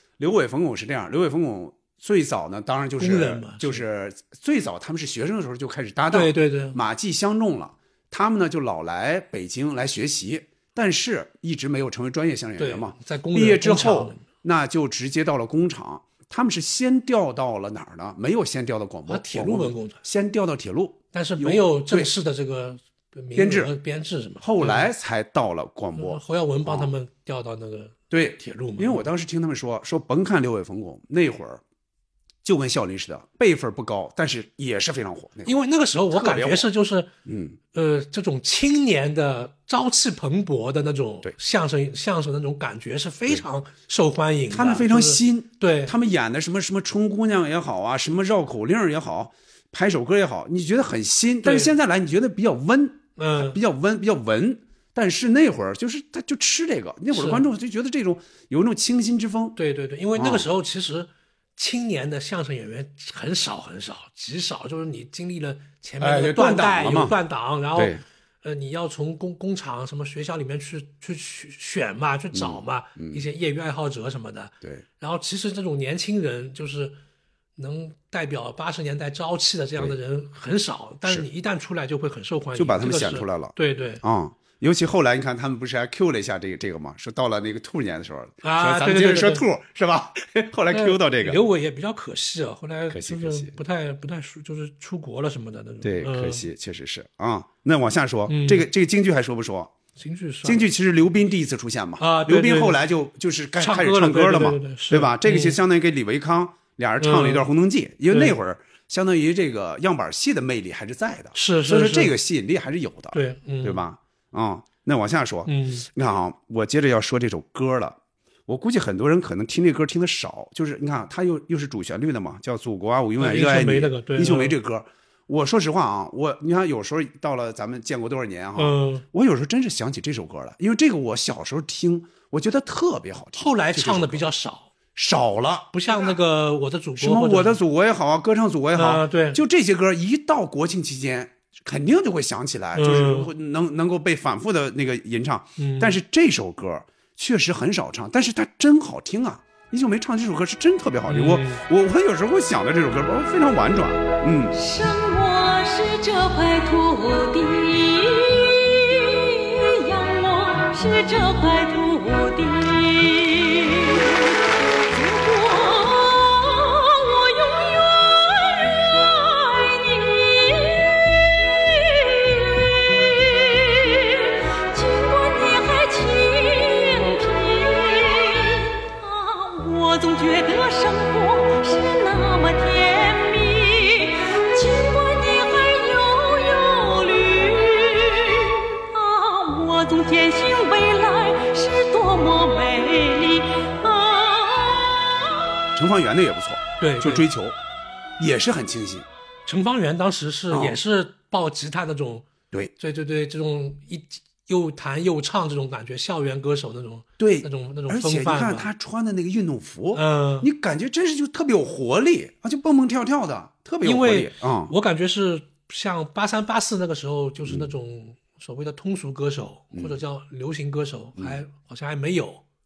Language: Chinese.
刘伟、冯巩是这样，刘伟、冯巩最早呢，当然就工人是嘛就是最早他们是学生的时候就开始搭档，对对对马季相中了，他们呢就老来北京来学习，但是一直没有成为专业相声演员嘛。对在工人毕业之工后厂，那就直接到了工厂。他们是先调到了哪儿呢？没有先调到广播啊铁路文工团先调到铁路，但是没有对正式的这个名额编制编制什么，嗯后来哦才到了广播。侯耀文帮他们调到那个对铁路嘛因为我当时听他们说，说甭看刘伟、冯巩那会儿，就跟笑林似的，辈分不高，但是也是非常火。那会儿因为那个时候我感觉是就是，嗯，呃，这种青年的朝气蓬勃的那种对相声相声那种感觉是非常受欢迎嗯的，他们非常就是新，对他们演的什么什么春姑娘也好啊，什么绕口令儿也好，拍手歌也好，你觉得很新，但是现在来你觉得比较温，嗯比较温，比较文。但是那会儿就是他就吃这个，那会儿是观众就觉得这种有一种清新之风，啊对对对，因为那个时候其实青年的相声演员很少很少，极少，就是你经历了前哎面就的断断档代、了嘛有断档，然后对呃你要从工工厂什么学校里面去去去选嘛，去找嘛、嗯嗯一些业余爱好者什么的。对，然后其实这种年轻人就是能代表八十年代朝气的这样的人很少，但是你一旦出来就会很受欢迎，就把他们这个显是出来了对对，嗯，尤其后来你看，他们不是还 Q 了一下这个这个嘛，说到了那个兔年的时候，说啊咱对们对接着说对对兔是吧？ 后来但 Q 到这个，刘伟也比较可惜啊，后来可惜就可是不太不太出，就是出国了什么的那种。对，嗯可。惜，确实是啊。那往下说，嗯这个这个京剧还说不说？京剧上京剧其实刘斌第一次出现嘛，啊对刘斌对后来就就是开唱开始歌了唱歌了嘛对对对对，是对吧？这个就嗯相当于给李维康俩人唱了一段《嗯红灯记》，因为那对会儿相当于这个样板戏的魅力还是在的，是是所以说是这个吸引力还是有的，对嗯对吧？啊，那往下说，嗯你看啊，我接着要说这首歌了。我估计很多人可能听这歌听的少，就是你看，它又又是主旋律的嘛，叫《祖国啊，我永远嗯热爱殷你秀梅》那个对殷秀梅嗯这个歌，我说实话啊，我你看有时候到了咱们建国多少年哈、嗯我有时候真是想起这首歌来，因为这个我小时候听，我觉得特别好听。后来就这首唱的比较少，少了，不像那个《我的祖国》什么或者我的祖国也好啊，歌唱祖国也好，啊对就这些歌一到国庆期间。肯定就会想起来，嗯就是会能能够被反复的那个吟唱，嗯但是这首歌确实很少唱，但是它真好听啊！殷秀梅唱这首歌是真特别好听，我嗯我我有时候会想到这首歌，我非常婉转，嗯。生我是这块土地，养我是这块土地。祖国，我永远爱你。尽管你还清贫。我总觉得生活是那么甜蜜，尽管你还有忧虑啊，我总坚信未来是多么美丽啊。陈方圆的也不错，对，就追求，也是很清新。陈方圆当时是哦也是抱吉他那种，对对对对，这种一又弹又唱这种感觉，校园歌手那种，对那种那种而且风你范看嘛他穿的那个运动服，嗯你感觉真是就特别有活力啊，就蹦蹦跳跳的，特别有因活为力啊。我感觉是像八三八四那个时候，就是那种所谓的通俗歌手、嗯或者叫流行歌手，嗯还好像还没有，